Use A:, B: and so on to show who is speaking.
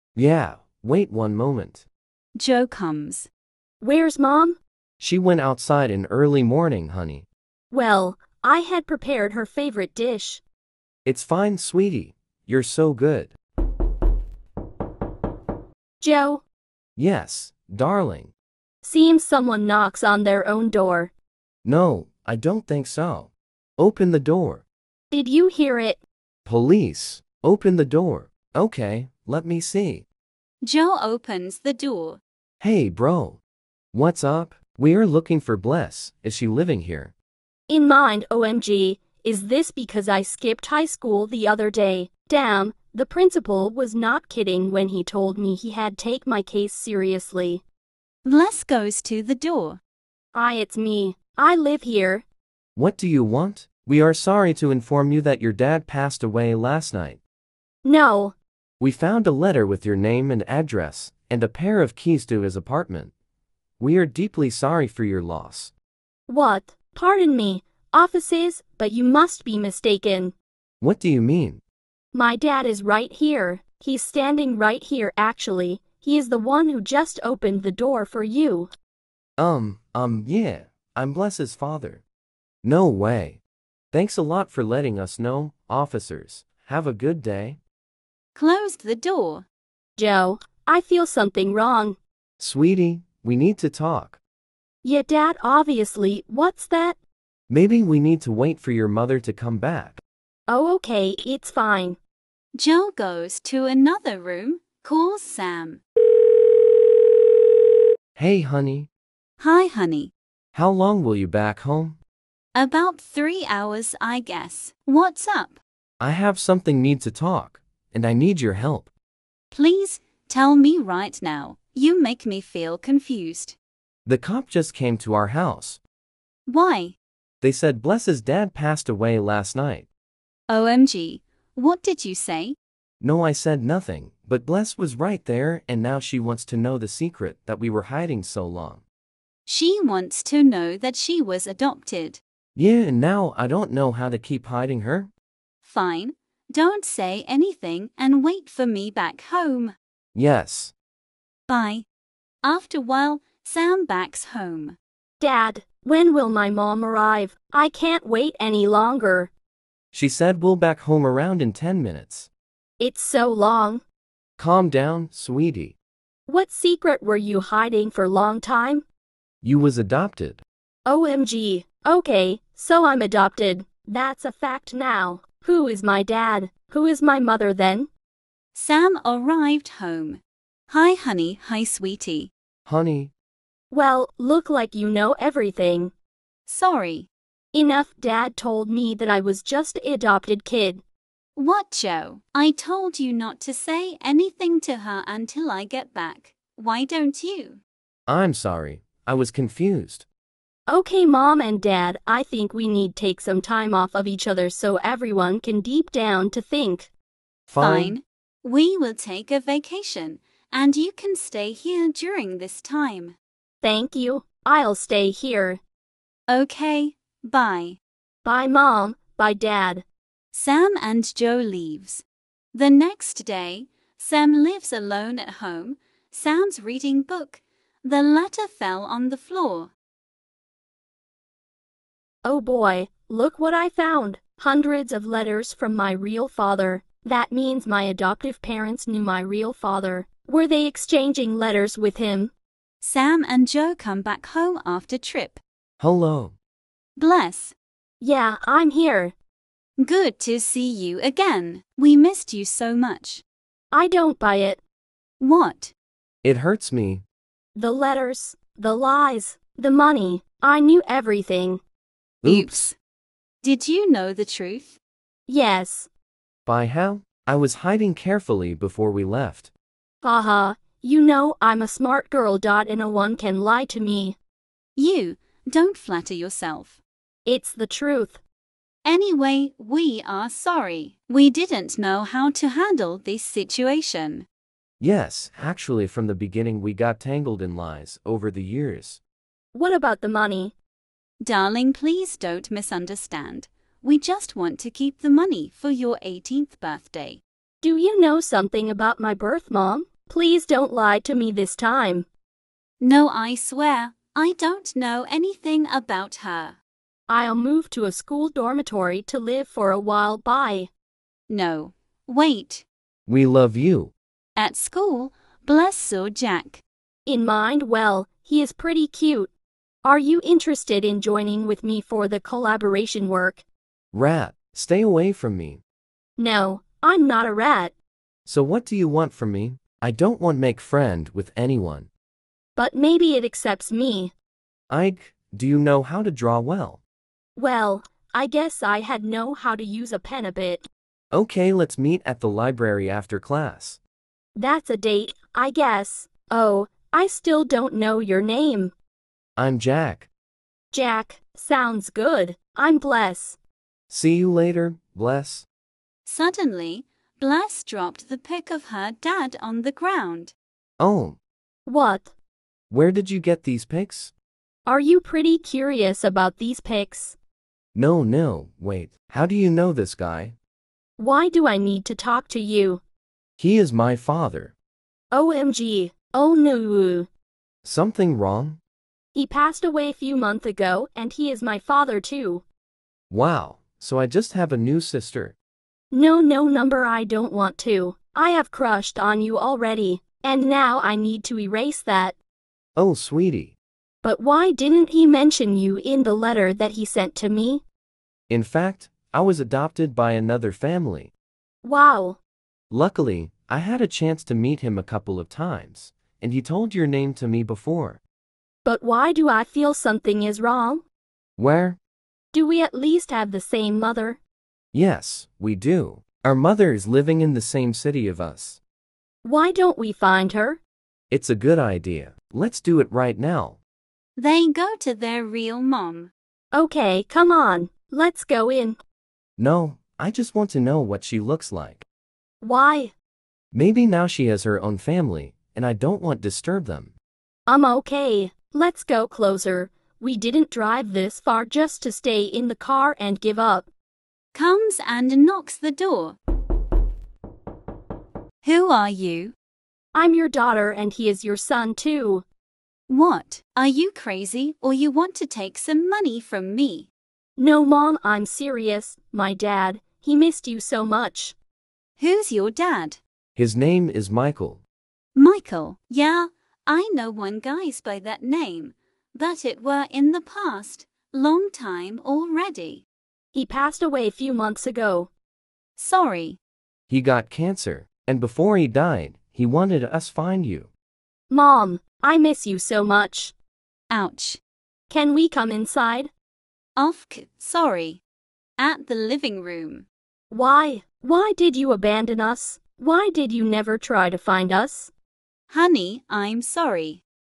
A: Yeah, wait one moment.
B: Joe comes.
C: Where's Mom?
A: She went outside in early morning, honey.
C: Well, I had prepared her favorite dish.
A: It's fine, sweetie. You're so good.
C: Joe,
A: Yes, darling.
C: Seems someone knocks on their own door.
A: No, I don't think so. Open the door.
C: Did you hear it?
A: Police, open the door. Okay, let me see.
B: Joe opens the door.
A: Hey, bro. What's up? We are looking for Bless. Is she living here?
C: In mind, OMG, is this because I skipped high school the other day? Damn, the principal was not kidding when he told me he had take my case seriously.
B: Bless goes to the door.
C: Hi, it's me. I live here.
A: What do you want? We are sorry to inform you that your dad passed away last night.
C: No,
A: We found a letter with your name and address, and a pair of keys to his apartment. We are deeply sorry for your loss.
C: what? Pardon me, offices, but you must be mistaken.
A: What do you mean?
C: My dad is right here. He's standing right here actually. He is the one who just opened the door for you.
A: Um, um, yeah, I'm Bless's father. No way. Thanks a lot for letting us know, officers. Have a good day.
B: Closed the door.
C: Joe, I feel something wrong.
A: Sweetie, we need to talk.
C: Yeah, dad, obviously. What's that?
A: Maybe we need to wait for your mother to come back.
C: Oh, okay, it's fine.
B: Joe goes to another room, calls Sam.
A: Hey, honey,
B: Hi, honey.
A: how long will you back home?
B: About three hours, I guess. What's up?
A: I have something need to talk, and I need your help.
B: Please tell me right now. You make me feel confused.
A: The cop just came to our house.
B: Why?
A: They said Bless's dad passed away last night.
B: OMG. What did you say?
A: No, I said nothing, but Bless was right there, and now she wants to know the secret that we were hiding so long.
B: She wants to know that she was adopted.
A: Yeah, and now I don't know how to keep hiding her.
B: Fine. Don't say anything and wait for me back home.
A: Yes.
B: Bye. After a while, Sam backs home.
C: Dad, when will my mom arrive? I can't wait any longer.
A: She said we'll back home around in 10 minutes.
C: It's so long.
A: Calm down, sweetie.
C: What secret were you hiding for long time?
A: You was adopted.
C: OMG. Okay, so I'm adopted. That's a fact now. Who is my dad? Who is my mother then?
B: Sam arrived home. Hi, honey. Hi, sweetie.
A: Honey,
C: Well, look like you know everything.
B: Sorry.
C: Enough dad told me that I was just a adopted kid.
B: What, Joe? I told you not to say anything to her until I get back. Why don't you?
A: I'm sorry. I was confused.
C: Okay mom and dad, I think we need take some time off of each other so everyone can deep down to think.
B: Fine. We will take a vacation, and you can stay here during this time.
C: Thank you. I'll stay here.
B: Okay, bye.
C: Bye mom, bye dad.
B: Sam and Joe leaves. The next day, Sam lives alone at home. Sam's reading book. The letter fell on the floor.
C: Oh boy, look what I found. Hundreds of letters from my real father. That means my adoptive parents knew my real father. Were they exchanging letters with him?
B: Sam and Joe come back home after trip.
A: Hello.
B: Bless.
C: Yeah, I'm here.
B: Good to see you again. We missed you so much.
C: I don't buy it.
B: What?
A: It hurts me.
C: The letters, the lies, the money. I knew everything.
B: Oops. Did you know the truth?
C: Yes.
A: By how? I was hiding carefully before we left.
C: Haha, you know I'm a smart girl. Dot and no one can lie to me.
B: You, don't flatter yourself.
C: It's the truth.
B: Anyway, we are sorry. We didn't know how to handle this situation.
A: Yes, actually, from the beginning, we got tangled in lies over the years.
C: What about the money?
B: Darling, please don't misunderstand. We just want to keep the money for your 18th birthday.
C: Do you know something about my birth, Mom? Please don't lie to me this time.
B: No, I swear, I don't know anything about her.
C: I'll move to a school dormitory to live for a while. Bye.
B: No. Wait.
A: We love you.
B: At school, bless saw Jack.
C: In mind, well, he is pretty cute. Are you interested in joining with me for the collaboration work?
A: Rat, stay away from me.
C: No, I'm not a rat.
A: So what do you want from me? I don't want make friend with anyone.
C: But maybe it accepts me.
A: Ike, do you know how to draw well?
C: Well, I guess I had know how to use a pen a bit.
A: Okay, let's meet at the library after class.
C: That's a date, I guess. Oh, I still don't know your name.
A: I'm Jack.
C: Jack, sounds good. I'm Bless.
A: See you later, bless.
B: Suddenly, Bless dropped the pic of her dad on the ground.
A: Oh,
C: What?
A: where did you get these pics?
C: Are you pretty curious about these pics?
A: No, no, wait. How do you know this guy?
C: Why do I need to talk to you?
A: He is my father.
C: OMG. Oh no.
A: Something wrong?
C: He passed away a few months ago and he is my father too.
A: Wow, so I just have a new sister.
C: No, no number I don't want to. I have crushed on you already, and now I need to erase that.
A: Oh, sweetie.
C: But why didn't he mention you in the letter that he sent to me?
A: In fact, I was adopted by another family.
C: Wow.
A: Luckily, I had a chance to meet him a couple of times, and he told your name to me before.
C: But why do I feel something is wrong?
A: Where?
C: Do we at least have the same mother?
A: Yes, we do. Our mother is living in the same city of us.
C: Why don't we find her?
A: It's a good idea. Let's do it right now.
B: They go to their real mom.
C: Okay, come on. Let's go in.
A: No, I just want to know what she looks like.
C: Why?
A: Maybe now she has her own family, and I don't want to disturb them.
C: I'm okay. Let's go closer. We didn't drive this far just to stay in the car and give up.
B: Comes and knocks the door. Who are you?
C: I'm your daughter and he is your son too.
B: What? Are you crazy or you want to take some money from me?
C: No, Mom, I'm serious. My dad, he missed you so much.
B: Who's your dad?
A: His name is Michael.
B: Michael. Yeah, I know one guy's by that name, but it were in the past, long time already.
C: He passed away a few months ago.
B: Sorry.
A: He got cancer, and before he died, he wanted us find you.
C: Mom, I miss you so much.
B: Ouch.
C: Can we come inside?
B: Off, sorry. At the living room.
C: Why? Why did you abandon us? Why did you never try to find us?
B: Honey, I'm sorry.